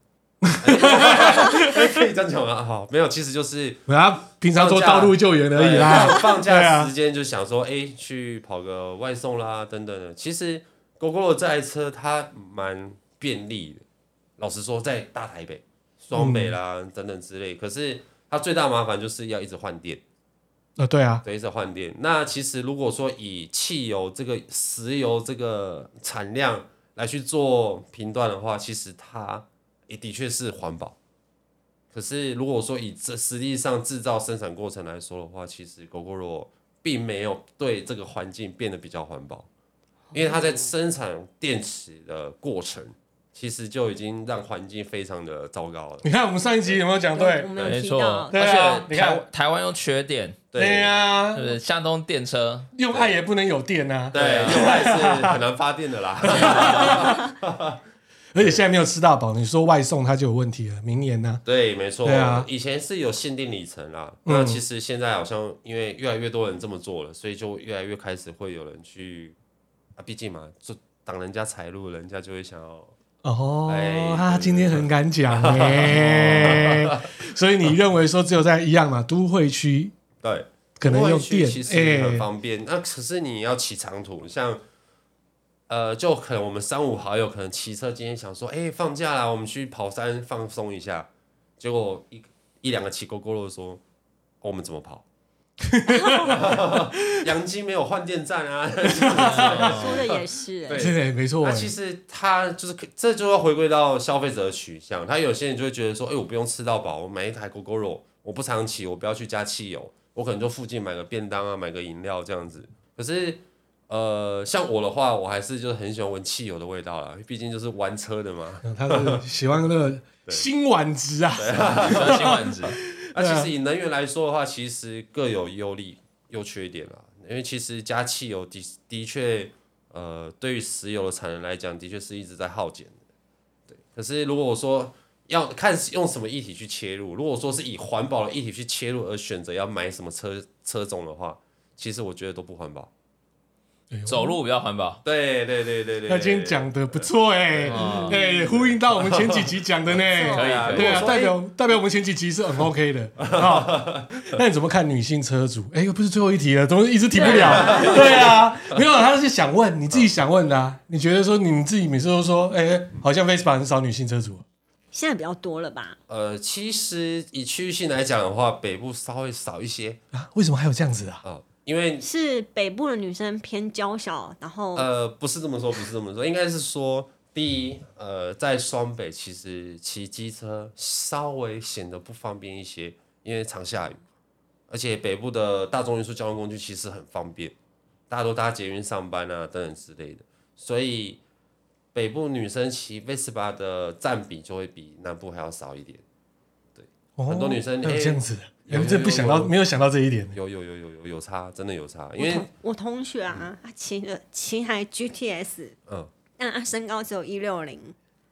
哎可以这样讲吗？好，没有，其实就是我要啊平常做放假道路救援而已啦对。啊放对假啊时间就想说，哎、去跑个外送啦，等等的。其实 GoGo 这台车它蛮便利的，老实说，在大台北、双北啦、等等之类，可是它最大麻烦就是要一直换电，呃，对啊，对，一直换电。那其实如果说以汽油这个石油这个产量来去做评断的话，其实它也的确是环保。可是如果说以这实际上制造生产过程来说的话，其实 GoGoRo 并没有对这个环境变得比较环保，因为它在生产电池的过程，其实就已经让环境非常的糟糕了。你看我们上一集有没有讲我嗯对？没有没提错，到而，对啊且你台看湾台湾又缺电，对啊对呀对不，对？向东电车， 用爱也不能有电啊。对，用爱是很难发电的啦。而且现在没有吃到饱，你说外送它就有问题了。明年呢？对，没错。对啊以前是有限定里程啦，嗯那其实现在好像因为越来越多人这么做了，所以就越来越开始会有人去啊，毕竟嘛，就挡人家财路，人家就会想要。哦哎，他今天很敢讲哎， 所以你认为说只有在一样嘛都会区对，可能用外区电其实很哎，方便。那、可是你要骑长途，像呃，就可能我们三五好友可能骑车，今天想说，哎、放假啦，我们去跑山放松一下。结果一一两个骑狗狗的说、哦我们怎 么跑？ 杨基没有换电站啊！说的也是，欸对真的没错那哎，啊其实他就是可这就要回归到消费者的取向，他有些人就会觉得说，哎、我不用吃到饱，我买一台 g o g o r o 我不常骑，我不要去加汽油，我可能就附近买个便当啊，买个饮料这样子。可是，呃，像我的话，我还是就是很喜欢闻汽油的味道啦，啊毕竟就是玩车的嘛。哎他是喜欢 那个新丸子啊，算新丸子，那、啊其实以能源来说的话，其实各有优劣优缺点啦。因为其实加汽油的的确，呃，对于石油的产能来讲，的确是一直在耗减的。对，可是如果我说要看是用什么议题去切入，如果说是以环保的议题去切入而选择要买什么车车种的话，其实我觉得都不环保。走路比较环保。对对对对对。那今天讲的不错哎，嗯哎，也呼应到我们前几集讲的呢，可以可以对啊，如果说代表代表我们前几集是 很 OK 的啊。那你怎么看女性车主？哎，又不是最后一题了，怎么一直停不了？对啊，没有，他是想问你自己想问的啊。你觉得说你自己每次都说，哎，好像 Vespa 很少女性车主，啊现在比较多了吧？呃，其实以区域性来讲的话，北部稍微少一些啊为什么还有这样子啊？啊、因为是北部的女生偏娇小，然后呃，不是这么说，不是这么说，应该是说，第一，呃，在双北其实骑机车稍微显得不方便一些，因为常下雨，而且北部的大众运输交通工具其实很方便，大家都搭捷运上班啊等等之类的，所以北部女生骑 Vespa 的占比就会比南部还要少一点。哦很多女生还有哎这样子的，有哎，这不想到有有没有想到这一点。有有有有有有差，真的有差，因我为同我同学啊，他骑了骑台 GTS，嗯但他身高只有一六零，